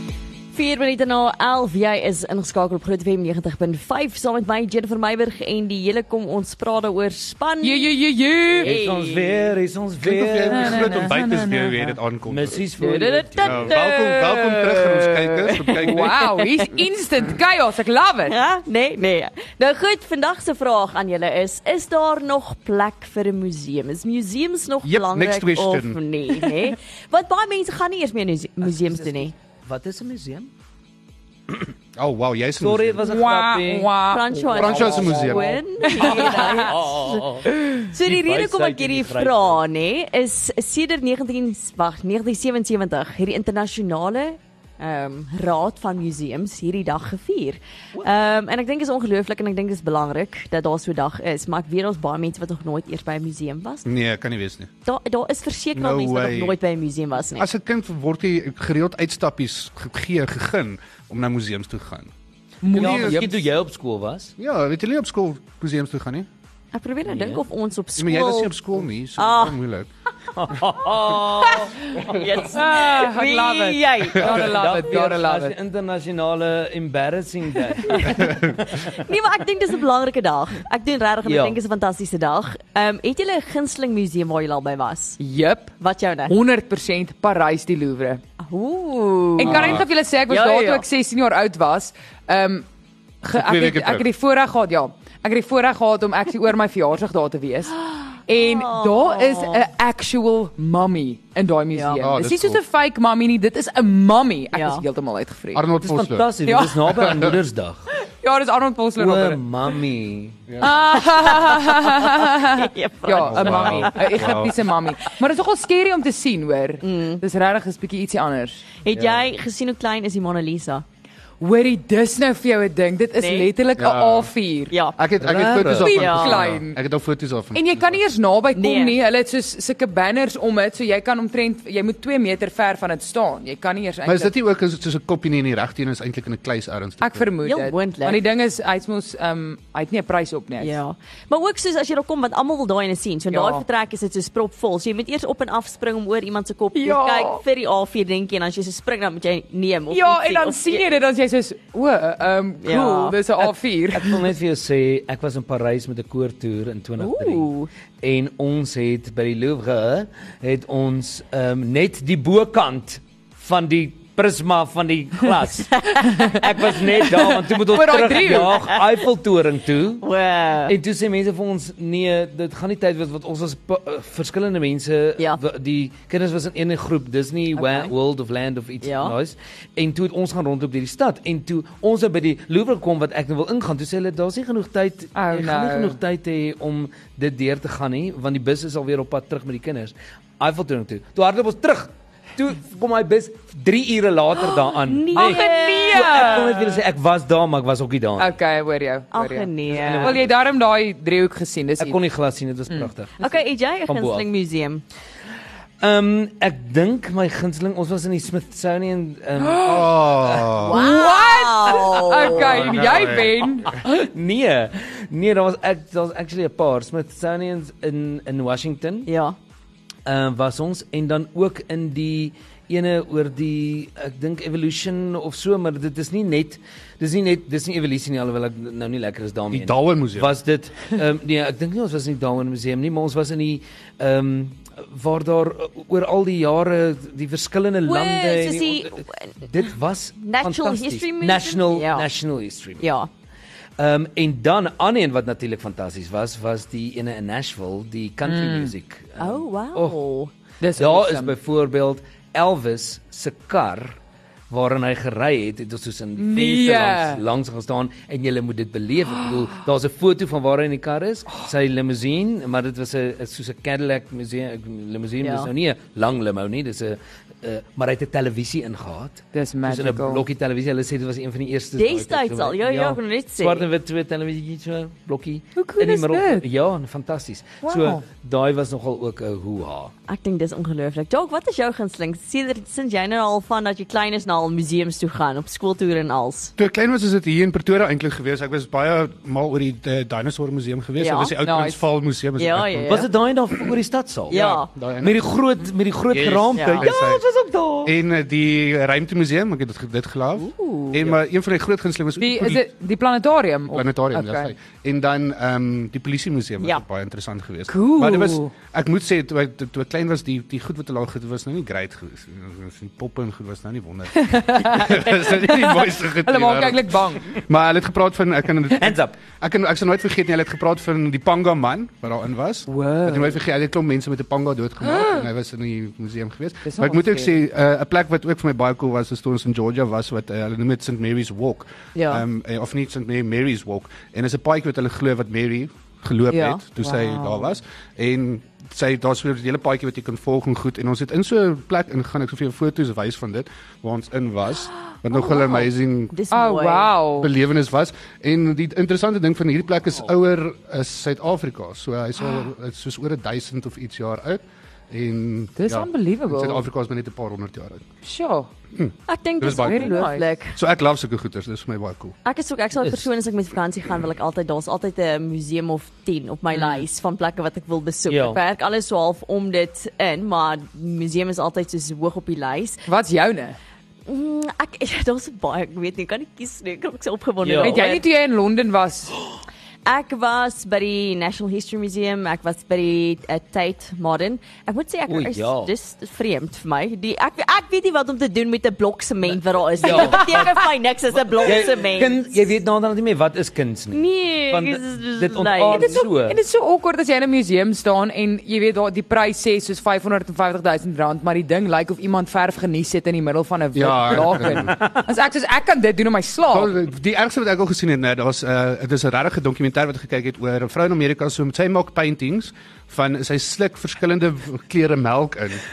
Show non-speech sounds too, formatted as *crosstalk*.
4 minute na 11 jy is ingeskakel op Groot FM 90.5 saam met my Jennifer Meiburg en die hele kom ons praat daaroor span. Jy jy jy jy. Is ons weer, is ons Klink of jy weer. nee, groot nee, ontbyt nee, is nee, weer nee. weer dit aankom. Missies Du- vir du- du- jou. du- Nou, welkom, welkom terug aan Eh, ons kykers. Ons kyk net Wow, hier's instant chaos. Ek love it. Ja, nee, nee. Nou goed, vandag se vraag aan julle is: is daar nog plek vir 'n museum? Is museums nog Yep, next belangrik of question. nie, *laughs* nê? Want baie mense gaan nie eers meer muse- museums toe nie. Wat is 'n museum? Oh wow, jy's in Sorry, dit die- was 'n Ja, Wow, grapie. wow. Franchise Ah, Franchise *laughs* Museum. *laughs* Oh, So die Die rede hoekom ek wysheid en hierdie die vra nê is sedert 19 wag 1977 hierdie internasionale ehm raad van museums hierdie dag gevier. Ehm en ek dink is ongelooflik en ek dink dis belangrik dat daar so 'n dag is, maar ek weet daar's baie mense wat nog nooit eers by 'n museum was. Nee, kan nie wees nie. Daar daar is verseker No no mense wat way. nog nooit by 'n museum was Nee. nie. As 'n kind word jy gereeld uitstappies gegee gegeen om na museums toe gaan. Ja, Nee, jy toe jy op skool was. Ja, weet jy nie op skool museums toe gaan nie? Ek probeer nou dink Nee. of ons op Ek meen jy was nie skool op skool nie, so Ah. ah. moeilik. Yes. Ah, ek love Wie it. jy. Gotta love Dat it. Gotta was love as die it. internasionale uh, embarrassing *laughs* day. Nee, maar ek dink dis 'n belangrike dag. Ek doen regtig en ek Ja. dink dis 'n fantastiese dag. Ehm um, het julle 'n gunsteling museum waar julle al by was? Jep. Wat joune? 100% Parys die Louvre. Ooh. En kan ek net vir julle sê ek was Ja, ja, daar toe ja. ek 16 jaar oud was. Ehm um, ge, ek Twee het, weke ek het die voorreg gehad, ja. Ek het die voorreg gehad om actually oor my verjaarsdag daar te wees. En Ah. daar is 'n actual mummy in daai museum. Ja, dis dis nie soos cool. 'n fake mummy nie, dit is 'n mummy. Ek Ja. is heeltemal uitgevrees. Arnold Dis Vosloo. fantasties, Ja. dis naby *laughs* aan Moedersdag. ja, dis Arnold Vosloo O, daar. mami. Ja, 'n mummy, Wow. 'n Egiptiese mummy. Maar dit is nogal scary om te sien, hoor. Mm. Dis regtig is bietjie ietsie anders. Het jy gesien hoe klein is die Mona Lisa? Hoorie, dis nou vir jou 'n ding. Dit is Nee. letterlik 'n Ja. A4. Ja. Ek het ek het Rarig. foto's daarvan. Ja. gevoel, ja. Klein. Ek het al foto's daarvan. En jy kan nie eers naby kom Nee. nee. nie. Hulle het soos sulke banners om dit, so jy kan omtrent jy moet 2 meter ver van dit staan. Jy kan nie eers Maar is dit eintlik nie ook as- soos 'n kopie nie en die regte een is eintlik in 'n kluis ergens? te Ek kry? vermoed Heel dit. moontlik. Want die ding is hy's mos ehm um, hy het nie 'n prys op nie. Ja. Maar ook soos as jy daar kom want almal wil daai ene sien. So in Ja. daai vertrek is dit so propvol. So jy moet eers op en af spring om oor iemand se kop te Ja. kyk vir die A4 dinkie en as jy so spring dan moet jy neem of Ja, iets en dan of sien jy dit as jy soos o, ehm um, cool, Ja. ja. dis 'n A4. Ek wil net vir jou sê ek was in Parys met 'n koortoer in 2003. Ooh. En ons het by die Louvre het ons um, net die bokant van die prisma van die glas. ek was net daar want toe moet ons Oor daai terugjaag Eiffeltoring toe. Wow. En toe sê mense vir ons nee, dit gaan nie tyd wees want ons was pa- uh, verskillende mense Ja. wa- die kinders was in een groep Disney okay. World of Land of iets Ja. ja. nice. En toe het ons gaan rondloop deur die stad en toe ons nou by die Louvre kom wat ek nou wil ingaan, toe sê hulle daar's nie genoeg tyd, Oh, jy gaan nie no. genoeg tyd hê om dit deur te gaan nie want die bus is alweer op pad terug met die kinders. Eiffeltoring toe. Toe hardloop ons terug. Toe kom my bus 3 ure later daaraan. nee. Ag So ek wil net nee. weer sê ek was daar, maar ek was ook nie daar. *laughs* Okay, hoor jou. Ag Hoor jou. nee. Wil jy daarom daai driehoek gesien? Dis Ek kon nie glas sien, dit was pragtig. Okay, het jy 'n Van bo af. gunsteling museum? Ehm um, ek dink my gunsteling ons was in die Smithsonian ehm um, Oh. Wow. *laughs* Okay, Oh, no jy way. wen. nee nee daar was ek daar was actually 'n paar Smithsonians in in Washington Ja. ehm um, was ons en dan ook in die ene oor die ek dink evolution of so maar dit is nie net dis nie net dis nie evolusie nie alhoewel ek nou nie lekker is daarmee Die nie. Darwin Museum. was dit um, nee ek dink nie ons was in die Darwin museum nie maar ons was in die ehm um, waar daar uh, oor al die jare die verskillende Wow, lande en soos die- dit *laughs* was Natural fantasties. History Museum? National Ja. National History Museum. Ja. Ehm um, en dan ander een wat natuurlik fantasties was was die ene in Nashville die country mm. music. Um, Oh wow. Dis Daar awesome. Ja, is byvoorbeeld Elvis se kar waarin hy gery het, het ons soos in die Nee. venster langs langs gaan staan en jy moet dit beleef. Ek *gasps* bedoel, daar's 'n foto van waar hy in die kar is, Oh. sy limousine, maar dit was 'n 'n soos 'n Cadillac museum eh, limousine, Ja. ja. dis nou nie 'n lang limo nie, dis 'n uh, maar hy het 'n televisie ingehaat. Dis Dis in 'n magical. blokkie televisie. Hulle sê dit was een van die eerste Destyds al, ja, ja, ek wou net sê. Swart en wit twee televisie so blokkie Hoe cool is dit? Ja, en fantasties. Wow. Wow. So daai was nogal ook 'n hoeha. Ek dink dis ongelooflik. Jock, wat is jou gunsteling? Sedert sinds jy nou al van dat jy klein is na al museums toe gaan, op skooltoere en als. Toe ek klein was is dit hier in Pretoria eintlik gewees. Ek was baie mal oor die eh, dinosaur museum gewees. Ja, Ja, dit was die ou nice. Transvaal museum is Ja, ook- ja, ja. Was dit daai daar oor die stadsaal? Ja. daai ene. Met die groot met die groot Yes. geraamte. Ja. Ja, dit was ook daar. En eh, die ruimte museum, ek het dit dit gelaaf. Oeh. En maar een van die groot gunstelinge was ook Die poli- is dit die planetarium. of- planetarium Okay. okay. en dan ehm die polisie museum was Ja. ook baie interessant geweest. Cool. Maar dit was ek moet sê toe ek toe ek klein was die die goed wat hulle al gedoen was nou nie great geweest. Die poppe en goed was nou nie *laughs* wonder. Dis nie die mooiste goed. in Hulle die maak wêreld. eintlik bang. Maar hulle het gepraat van ek kan Hands up. Ek kan ek sal nooit vergeet nie, hulle het gepraat van die Panga man wat daarin was. Wow. Ah. Ek het nooit vergeet, hy het 'n klomp mense met 'n panga doodgemaak en hy was in die museum gewees. Dis Maar ek moet ook nogal sê eh, 'n plek wat ook vir my baie cool was, was toe ons in Georgia was wat eh, hulle noem dit St Mary's Walk. Ja. Ehm eh, of nie St Mary Mary's Walk en is 'n paadjie wat hulle glo wat Mary geloop Ja. het toe sy Wow. daar was en sy daar's weer 'n hele paadjie wat jy kan volg en goed en ons het in so 'n plek ingegaan ek sou vir jou foto's wys van dit waar ons in was wat *gasps* nogal wow. amazing Dis Oh mooi. wow. belewenis was en die interessante ding van hierdie plek is Oh. ouer as Suid-Afrika. So hy Ah. is al hy is soos oor 1000 of iets jaar oud en Dis ja, en unbelievable. Suid-Afrika is maar net 'n paar honderd jaar oud. Sjoe. Ek dink Dit dis is baie cool. ongelooflik. So ek love sulke goeders, dis vir my baie cool. Ek is ook ek sal 'n persoon as ek met vakansie gaan wil ek altyd daar's altyd 'n museum of 10 op my lys van plekke wat ek wil besoek. Ja. Ek werk alles so half om dit in, maar museum is altyd so hoog op die lys. Wat's nou? joune? Mm, ek *laughs* daar's baie, ek weet nie, ek kan nie kies nie. Ek raak so opgewonde. Ja. daaroor. Het jy nie toe jy in Londen was? Ek was by die National History Museum, ek was by die uh, Tate Modern. Ek moet sê ek O, is ja. dis vreemd vir my. Die ek ek weet nie wat om te doen met 'n blok sement wat daar is nie. Dit beteken vir my niks as 'n blok Jy, sement. kind, jy weet naderhand nie meer wat is kuns nie. Nee, Want dit is dit dis ontaard- nice. Dit is so, So. en dit is so awkward as jy in 'n museum staan en jy weet daar die prys sê soos 550 000 rand, maar die ding lyk like of iemand verf genies het in die middel van 'n wit Ja, ja, laken. As ek soos ek kan dit doen in my slaap. Wel, Die ergste wat ek al gesien het, nee, daar's 'n uh, dit is 'n regte dokumentêr wat ek gekyk het oor 'n vrou in Amerika so met sy maak paintings van sy sluk verskillende kleure melk in.